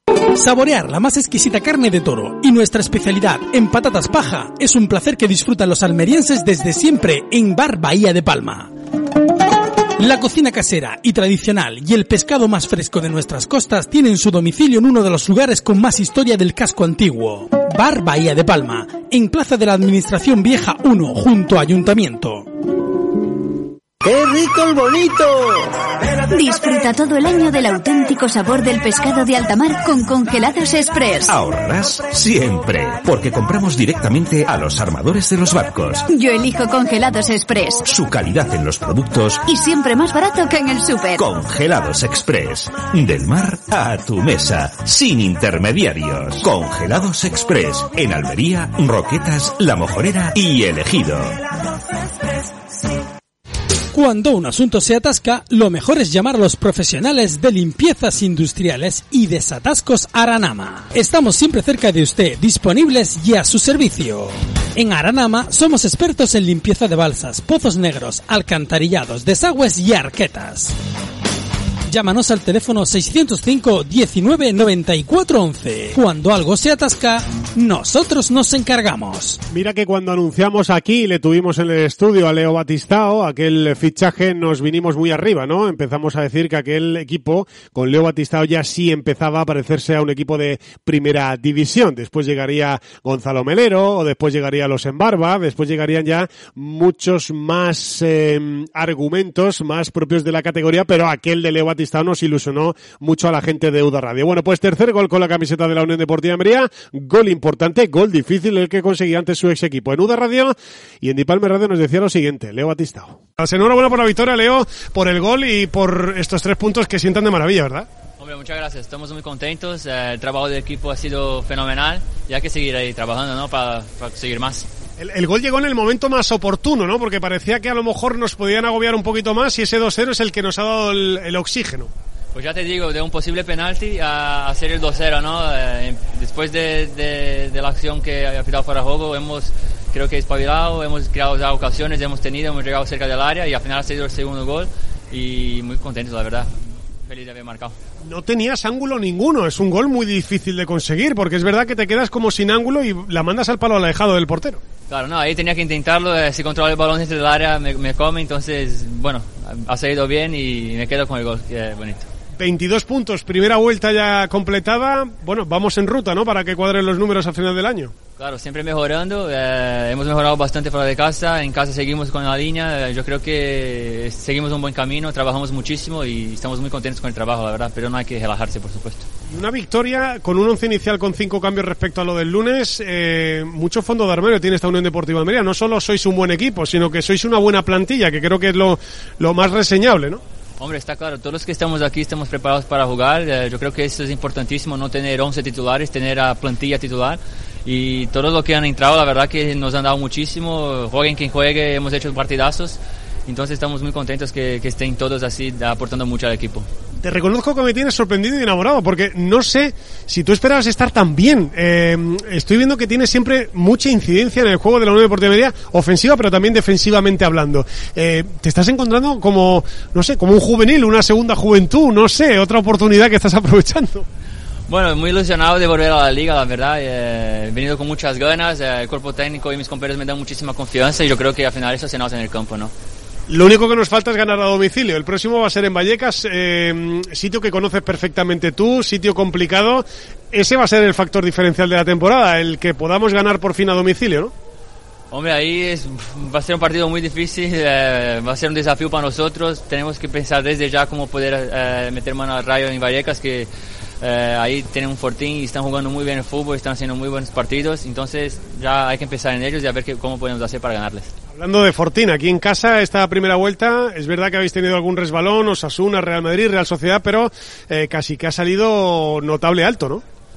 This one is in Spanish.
Saborear la más exquisita carne de toro y nuestra especialidad en patatas paja es un placer que disfrutan los almerienses desde siempre en Bar Bahía de Palma. La cocina casera y tradicional y el pescado más fresco de nuestras costas tienen su domicilio en uno de los lugares con más historia del casco antiguo. Bar Bahía de Palma, en Plaza de la Administración Vieja 1, junto a Ayuntamiento. ¡Qué rico el bonito! Disfruta todo el año del auténtico sabor del pescado de alta mar con Congelados Express. Ahorras siempre, porque compramos directamente a los armadores de los barcos. Yo elijo Congelados Express. Su calidad en los productos Y siempre más barato que en el súper. Congelados Express. Del mar a tu mesa, sin intermediarios. Congelados Express. En Almería, Roquetas, La Mojorera y El Ejido. Cuando un asunto se atasca, lo mejor es llamar a los profesionales de limpiezas industriales y desatascos Aranama. Estamos siempre cerca de usted, disponibles y a su servicio. En Aranama somos expertos en limpieza de balsas, pozos negros, alcantarillados, desagües y arquetas. Llámanos al teléfono 605 19 94 11. Cuando algo se atasca, nosotros nos encargamos. Mira que cuando anunciamos aquí, le tuvimos en el estudio a Leo Batistao, aquel fichaje nos vinimos muy arriba, ¿no? Empezamos a decir que aquel equipo con Leo Batistao ya sí empezaba a parecerse a un equipo de primera división. Después llegaría Gonzalo Melero, o después llegaría Los Embarba, después llegarían ya muchos más eh, argumentos más propios de la categoría, pero aquel de Leo Batistao nos ilusionó mucho a la gente de Uda Radio. Bueno, pues tercer gol con la camiseta de la Unión Deportiva Almería, gol importante, gol difícil el que conseguía antes su ex equipo en Uda Radio y en Dipalme Radio nos decía lo siguiente, Leo Batistao. Enhorabuena por la victoria, Leo, por el gol y por estos tres puntos que sientan de maravilla, ¿verdad? Hombre, muchas gracias. Estamos muy contentos. Eh, el trabajo del equipo ha sido fenomenal. Y hay que seguir ahí trabajando, ¿no? Para, para conseguir más. El, el, gol llegó en el momento más oportuno, ¿no? Porque parecía que a lo mejor nos podían agobiar un poquito más y ese 2-0 es el que nos ha dado el, el, oxígeno. Pues ya te digo, de un posible penalti a hacer el 2-0, ¿no? Eh, después de, de, de, la acción que ha pitado fuera de juego, hemos, creo que espabilado, hemos creado ya ocasiones, hemos tenido, hemos llegado cerca del área y al final ha sido el segundo gol y muy contentos, la verdad. Feliz de haber marcado no tenías ángulo ninguno. Es un gol muy difícil de conseguir, porque es verdad que te quedas como sin ángulo y la mandas al palo alejado del portero. Claro, no, ahí tenía que intentarlo. Eh, si controla el balón dentro del área, me, me, come. Entonces, bueno, ha salido bien y me quedo con el gol, que es bonito. 22 puntos, primera vuelta ya completada. Bueno, vamos en ruta, ¿no? Para que cuadren los números a final del año. Claro, siempre mejorando. Eh, hemos mejorado bastante fuera de casa. En casa seguimos con la línea. Eh, yo creo que seguimos un buen camino, trabajamos muchísimo y estamos muy contentos con el trabajo, la verdad. Pero no hay que relajarse, por supuesto. Una victoria con un once inicial con cinco cambios respecto a lo del lunes. Eh, mucho fondo de armario tiene esta Unión Deportiva Almería. No solo sois un buen equipo, sino que sois una buena plantilla, que creo que es lo, lo más reseñable, ¿no? Hombre, está claro, todos los que estamos aquí estamos preparados para jugar. Eh, yo creo que eso es importantísimo, no tener 11 titulares, tener a plantilla titular. Y todos los que han entrado, la verdad que nos han dado muchísimo. Jueguen quien juegue, hemos hecho partidazos. Entonces estamos muy contentos que, que estén todos así aportando mucho al equipo. Te reconozco que me tienes sorprendido y enamorado, porque no sé si tú esperabas estar tan bien. Eh, estoy viendo que tienes siempre mucha incidencia en el juego de la Unión Deportiva Media, ofensiva, pero también defensivamente hablando. Eh, te estás encontrando como, no sé, como un juvenil, una segunda juventud, no sé, otra oportunidad que estás aprovechando. Bueno, muy ilusionado de volver a la liga, la verdad. Eh, he venido con muchas ganas, eh, el cuerpo técnico y mis compañeros me dan muchísima confianza y yo creo que al final eso se nota en el campo, ¿no? Lo único que nos falta es ganar a domicilio. El próximo va a ser en Vallecas, eh, sitio que conoces perfectamente tú, sitio complicado. Ese va a ser el factor diferencial de la temporada, el que podamos ganar por fin a domicilio, ¿no? Hombre, ahí es, va a ser un partido muy difícil, eh, va a ser un desafío para nosotros. Tenemos que pensar desde ya cómo poder eh, meter mano al rayo en Vallecas, que eh, ahí tienen un fortín y están jugando muy bien el fútbol, están haciendo muy buenos partidos. Entonces ya hay que empezar en ellos y a ver qué, cómo podemos hacer para ganarles. Hablando de Fortín, aquí en casa, esta primera vuelta, es verdad que habéis tenido algún resbalón, Osasuna, Real Madrid, Real Sociedad, pero eh, casi que ha salido notable alto, ¿no?